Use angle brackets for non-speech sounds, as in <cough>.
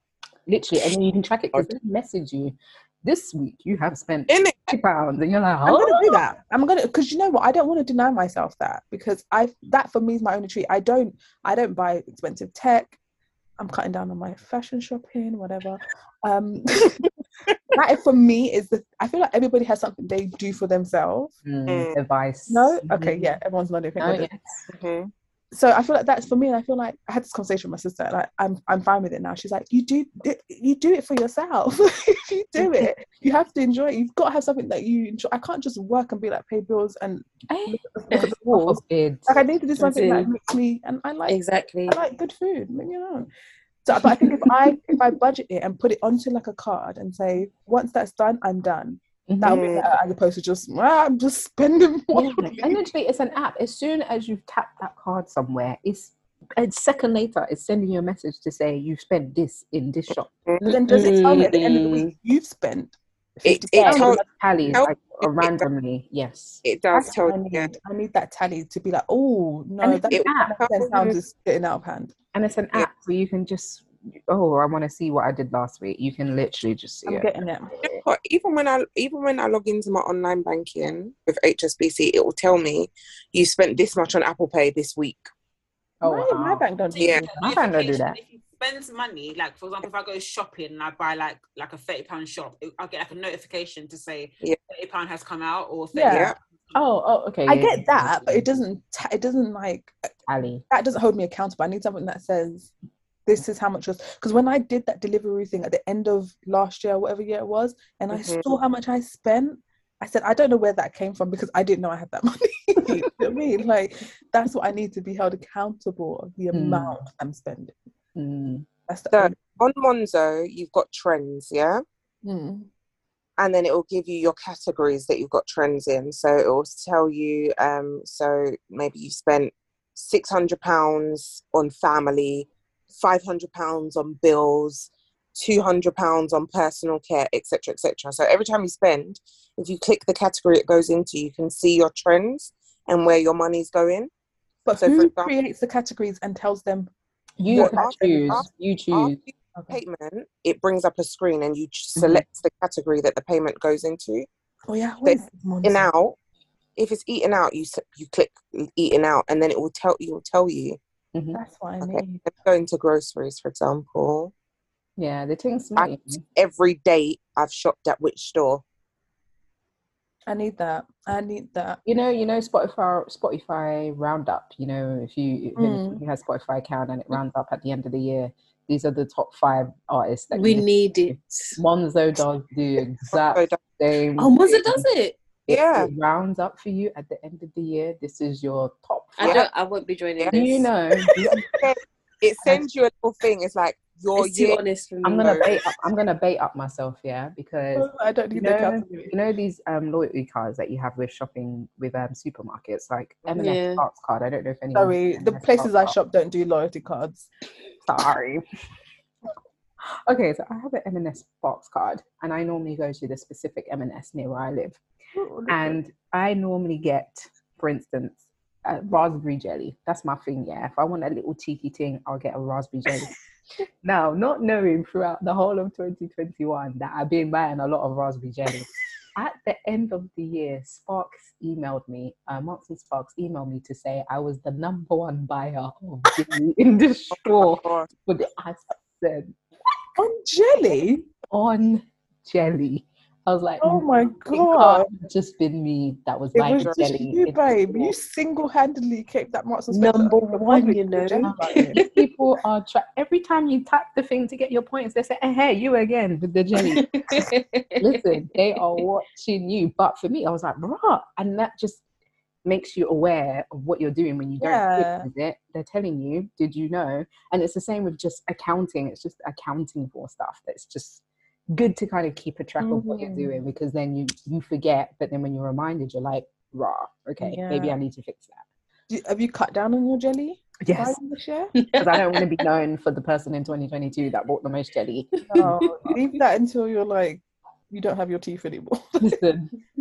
Literally, and then you can track it because they message you this week you have spent In it, fifty pounds, and you're like, I'm oh, gonna do that. I'm gonna because you know what? I don't want to deny myself that because I that for me is my only treat. I don't I don't buy expensive tech. I'm cutting down on my fashion shopping, whatever. Um, <laughs> that for me is the. I feel like everybody has something they do for themselves. mm, device. No, okay, Mhm. yeah, everyone's not doing Oh, it. yes. Mm-hmm. Mhm. So I feel like that's for me, and I feel like I had this conversation with my sister. Like I'm, I'm fine with it now. She's like, you do, it- you do it for yourself. <laughs> if you do it, you have to enjoy it. You've got to have something that you enjoy. I can't just work and be like pay bills and look at the- look at the walls. Forbid. Like I need to do something that Exactly. makes me, and I like, Exactly. I like good food. Leave me alone. So, but I think if I if I budget it and put it onto like a card and say once that's done, I'm done. That would be Mhm. better as opposed to just "Ah, I'm just spending more. Yeah. And literally, it's an app. As soon as you've tapped that card somewhere, it's a second later, it's sending you a message to say you spent this in this shop. But then does it tell me at the end of the Mm. week you've spent It, it, Yeah, tell- it tallies Oh, tell- like, randomly. Yes. it That's does tell what I you. need. I need that tally to be like, oh And no, it's that, an it- app. that sounds you- is getting out of hand. And it's an Yeah. app where you can just, oh, I want to see what I did last week. You can literally just see I'm it. getting it. You know what? Even when I even when I log into my online banking with HSBC, it will tell me you spent this much on Apple Pay this week. Oh, my, my wow. bank don't do Yeah. this. I can't do that. If you spend money, like for example, if I go shopping and I buy like like a thirty pound shop, it- I'll get like a notification to say Yeah. thirty pound has come out or 30 Yeah. Yeah. Oh, oh, okay. I yeah, yeah, get that, but yeah. it doesn't. ta- It doesn't like tally. that doesn't hold me accountable. I need something that says this is how much was because when I did that delivery thing at the end of last year, whatever year it was, and I Mhm. saw how much I spent, I said, I don't know where that came from because I didn't know I had that <laughs> money. you know what I mean? Like that's what I need to be held accountable of the Mm. amount I'm spending. Mm. That's the So- only- On Monzo, you've got trends, yeah? Mm. And then it will give you your categories that you've got trends in. So it will tell you, um, so maybe you spent six hundred pounds on family, five hundred pounds on bills, two hundred pounds on personal care, etc. etc. So every time you spend, if you click the category it goes into, you can see your trends and where your money's going. But So, for who example- creates the categories and tells them? You What can are- choose. are- you After choose. you Okay. payment, it brings up a screen and you ch- select the category that the payment goes into. Oh yeah, where's Eating Monzo? out, if it's eating out, you s- you click eating out, and then it will tell you will tell you. Mhm. That's what I Okay, need. I'm going to groceries, for example. Yeah, the thing I, smart. you know. every day I've shopped at which store. I need that. I need that. You know, you know Spotify Spotify roundup. You know, if you, Mm. if you have Spotify account and it rounds up at the end of the year, these are the top five artists that We you- need it. <laughs> Mm. Monzo does <laughs> the So exact that- same. Oh, Monzo thing. does it. It- Yeah. it rounds up for you at the end of the year. This is your top. I five. don't. I won't be joining Yeah. this. You know, <laughs> It sends you a little thing. It's like your it's too year. honest for me. I'm <laughs> gonna No. bait up. I'm gonna bait up myself, yeah, because Oh, I don't you need the know, accountability. you know these um, loyalty cards that you have with shopping with um, supermarkets, like M&S Yeah. Sparks card. I don't know if anyone. Sorry, the places Oh. I shop don't do loyalty cards. Sorry. <laughs> okay, so I have an M&S Sparks card, and I normally go to the specific M&S near where I live, and I normally get, for instance. Uh, raspberry jelly. That's my thing. Yeah. If I want a little cheeky thing, I'll get a raspberry jelly. Now, not knowing throughout the whole of 2021 that I've been buying a lot of raspberry jelly, at the end of the year, Sparks emailed me, uh, Monty Sparks emailed me to say I was the number one buyer of jelly in the store Or for the accent on jelly. on jelly. I was like, Oh my Mm. it can't god! have just been me that was It buying was just jelly. in you, the babe. store. You single-handedly kept that Marks and Spencer Number out of the one, public you know. <laughs> jelly buying. People are tra- every time you tap the thing to get your points, they say, eh, "Hey, you again with the jelly." listen, they are watching you. But for me, I was like, bruh, and that just makes you aware of what you're doing when you don't Yeah. realize it. They're telling you, did you know? And it's the same with just accounting. It's just accounting for stuff that's just good to kind of keep a track of what you're Mhm. doing because then you you forget, but then when you're reminded, you're like, rah, okay, maybe Yeah. I need to fix that. Do- Have you cut down on your jelly Yes, buying <laughs> this year? because I don't want to be known for the person in 2022 that bought the most jelly. No, leave that until you're like you don't have your teeth anymore. Listen.